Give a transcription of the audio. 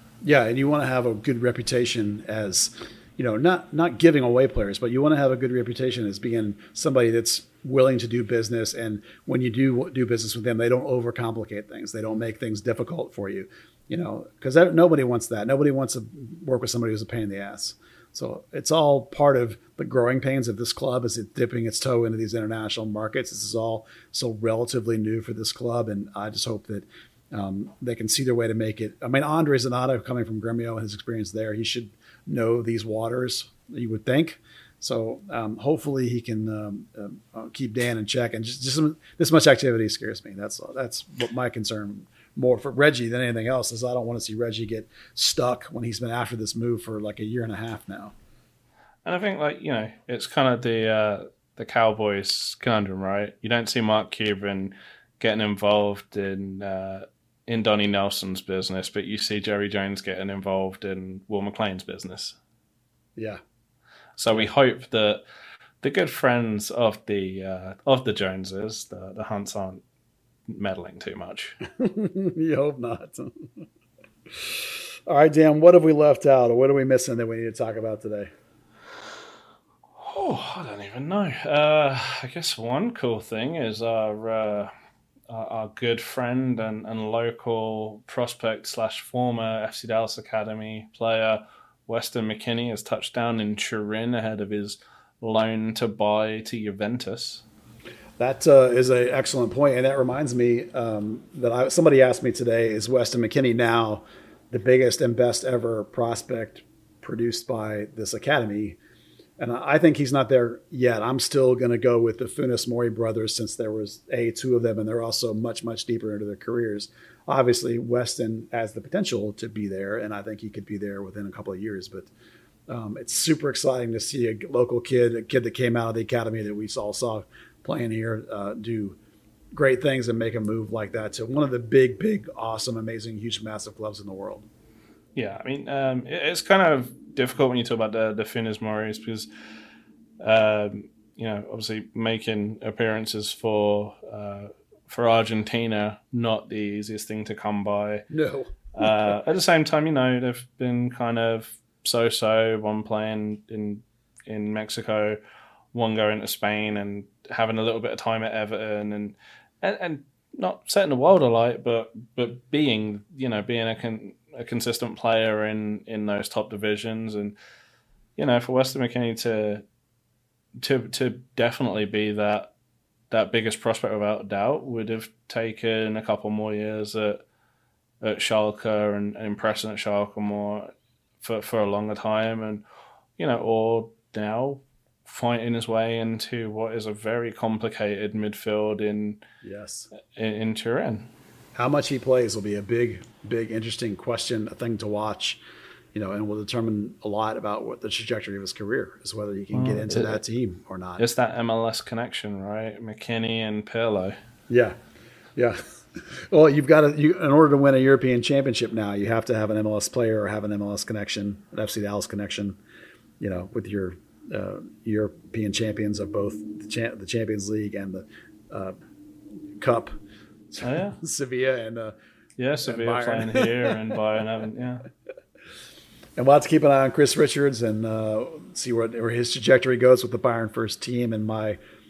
Yeah, and you want to have a good reputation as you know, not not giving away players, but you want to have a good reputation as being somebody that's willing to do business. And when you do do business with them, they don't overcomplicate things. They don't make things difficult for you. You know, because nobody wants that. Nobody wants to work with somebody who's a pain in the ass. So it's all part of the growing pains of this club as it dipping its toe into these international markets. This is all so relatively new for this club, and I just hope that um, they can see their way to make it. I mean, Andre Zanotta coming from Gremio and his experience there, he should know these waters. You would think. So um, hopefully he can um, uh, keep Dan in check. And just, just some, this much activity scares me. That's that's what my concern more for Reggie than anything else is I don't want to see Reggie get stuck when he's been after this move for like a year and a half now. And I think like you know it's kind of the uh, the Cowboys conundrum, right? You don't see Mark Cuban getting involved in uh, in Donnie Nelson's business, but you see Jerry Jones getting involved in Will McClay's business. Yeah. So we hope that the good friends of the uh, of the Joneses, the the Hunts, aren't meddling too much. you hope not. All right, Dan, what have we left out or what are we missing that we need to talk about today? Oh, I don't even know. Uh, I guess one cool thing is our uh, our good friend and, and local prospect slash former FC Dallas Academy player Weston McKennie has touched down in Turin ahead of his loan to buy to Juventus. That uh, is an excellent point, and that reminds me um, that I, somebody asked me today: Is Weston McKennie now the biggest and best ever prospect produced by this academy? And I think he's not there yet. I'm still going to go with the Funes Mori brothers since there was a two of them, and they're also much much deeper into their careers. Obviously, Weston has the potential to be there, and I think he could be there within a couple of years. But um, it's super exciting to see a local kid, a kid that came out of the academy that we all saw playing here uh, do great things and make a move like that to one of the big, big, awesome, amazing, huge, massive clubs in the world. Yeah, I mean, um, it's kind of difficult when you talk about the the Funes Moris because, um, you know, obviously making appearances for uh, for Argentina not the easiest thing to come by. No. uh, at the same time, you know, they've been kind of so-so. One playing in in Mexico, one going to Spain, and having a little bit of time at Everton, and and, and not setting the world alight, but but being you know being a con, a consistent player in in those top divisions, and you know for Weston McKennie to to to definitely be that that biggest prospect without doubt would have taken a couple more years at at Schalke and, and impressing at Schalke more for for a longer time, and you know, or now fighting his way into what is a very complicated midfield in yes. in, in Turin. How much he plays will be a big, big, interesting question, a thing to watch, you know, and will determine a lot about what the trajectory of his career is, whether he can get Mm, into it- that team or not. It's that MLS connection, right? McKennie and Pirlo. Yeah, yeah. Well, you've got to, you, in order to win a European championship now, you have to have an MLS player or have an MLS connection, an FC Dallas connection, you know, with your uh, European champions of both the, cha- the Champions League and the uh, Cup, Oh yeah, Sevilla and uh, yeah. Sevilla Bayern. playing here and Bayern having yeah. And we'll have to keep an eye on Chris Richards and uh, see where, where his trajectory goes with the Bayern first team. And my